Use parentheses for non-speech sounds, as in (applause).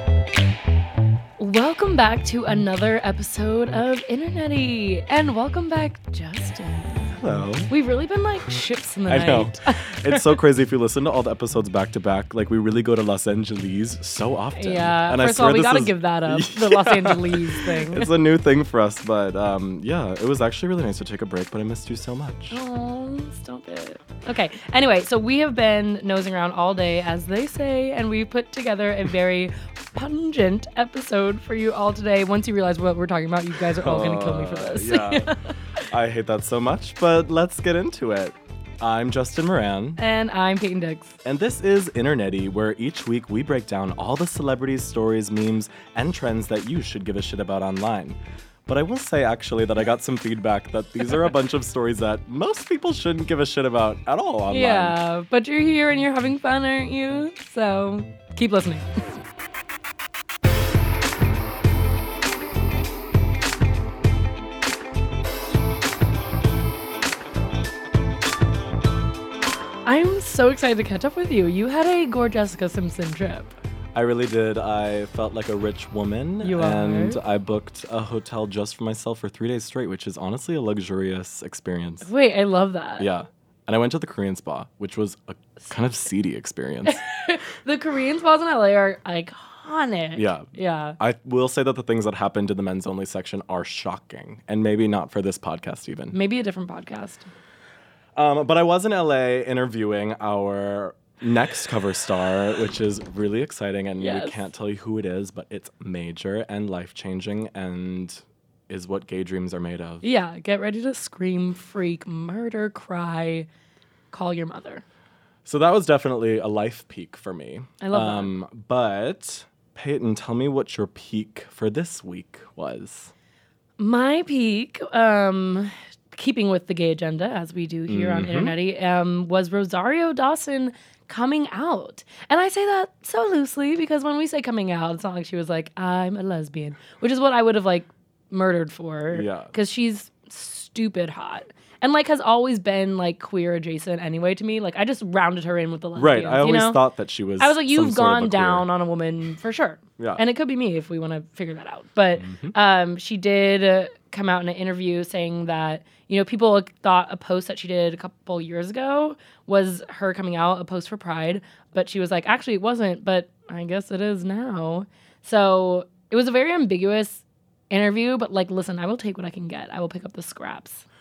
Welcome back to another episode of Internety, and welcome back, Justin. Hello. We've really been like ships in the (laughs) I know. night. (laughs) it's so crazy if you listen to all the episodes back to back. Like we really go to Los Angeles so often. yeah. And I First of all, swear we this gotta is- give that (laughs) up. The Los Angeles thing. It's a new thing for us, but um, yeah, it was actually really nice to take a break. But I missed you so much. Oh, stop it. Okay. Anyway, so we have been nosing around all day, as they say, and we put together a very pungent episode for you all today. Once you realize what we're talking about, you guys are all gonna kill me for Uh, this. yeah, I hate that so much. But let's get into it. I'm Justin Moran. (laughs) and I'm Peyton Dix. And this is Internetty, where each week we break down all the celebrities, stories, memes, and trends that you should give a shit about online. But I will say actually that I got some feedback that these are a bunch of stories that most people shouldn't give a shit about at all online. Yeah, but you're here and you're having fun, aren't you? So keep listening. I'm so excited to catch up with you. You had a Gore Jessica Simpson trip. I really did. I felt like a rich woman. You are. and I booked a hotel just for myself for three days straight, which is honestly a luxurious experience. Wait, I love that. (laughs) Yeah. And I went to the Korean spa, which was a kind of seedy (laughs) experience. The Korean spas in LA are iconic. Yeah. Yeah. I will say that the things that happened in the men's only section are shocking, and maybe not for this podcast even. Maybe a different podcast. Um, but I was in LA interviewing our next cover star, which is really exciting, and Yes. we can't tell you who it is, but it's major and life changing, and is what gay dreams are made of. Yeah, get ready to scream, freak, murder, cry, call your mother. So that was definitely a life peak for me. I love that. that. But Peyton, tell me what your peak for this week was. My peak, um, keeping with the gay agenda as we do here Mm-hmm. on Internet, um, was Rosario Dawson coming out. And I say that so loosely because when we say coming out, it's not like she was like, I'm a lesbian, which is what I would have like murdered for. Yeah. Because she's stupid hot. And like has always been like queer adjacent anyway to me. Like I just rounded her in with the Right. lesbians. I always you know? thought that she was. I was like, some you've sort of a gone queer. down on a woman for sure. Yeah. And it could be me if we want to figure that out. But Mm-hmm. um, she did uh, come out in an interview saying that, you know, people thought a post that she did a couple years ago was her coming out, a post for Pride. But she was like, actually, it wasn't, but I guess it is now. So it was a very ambiguous interview. But like, listen, I will take what I can get, I will pick up the scraps.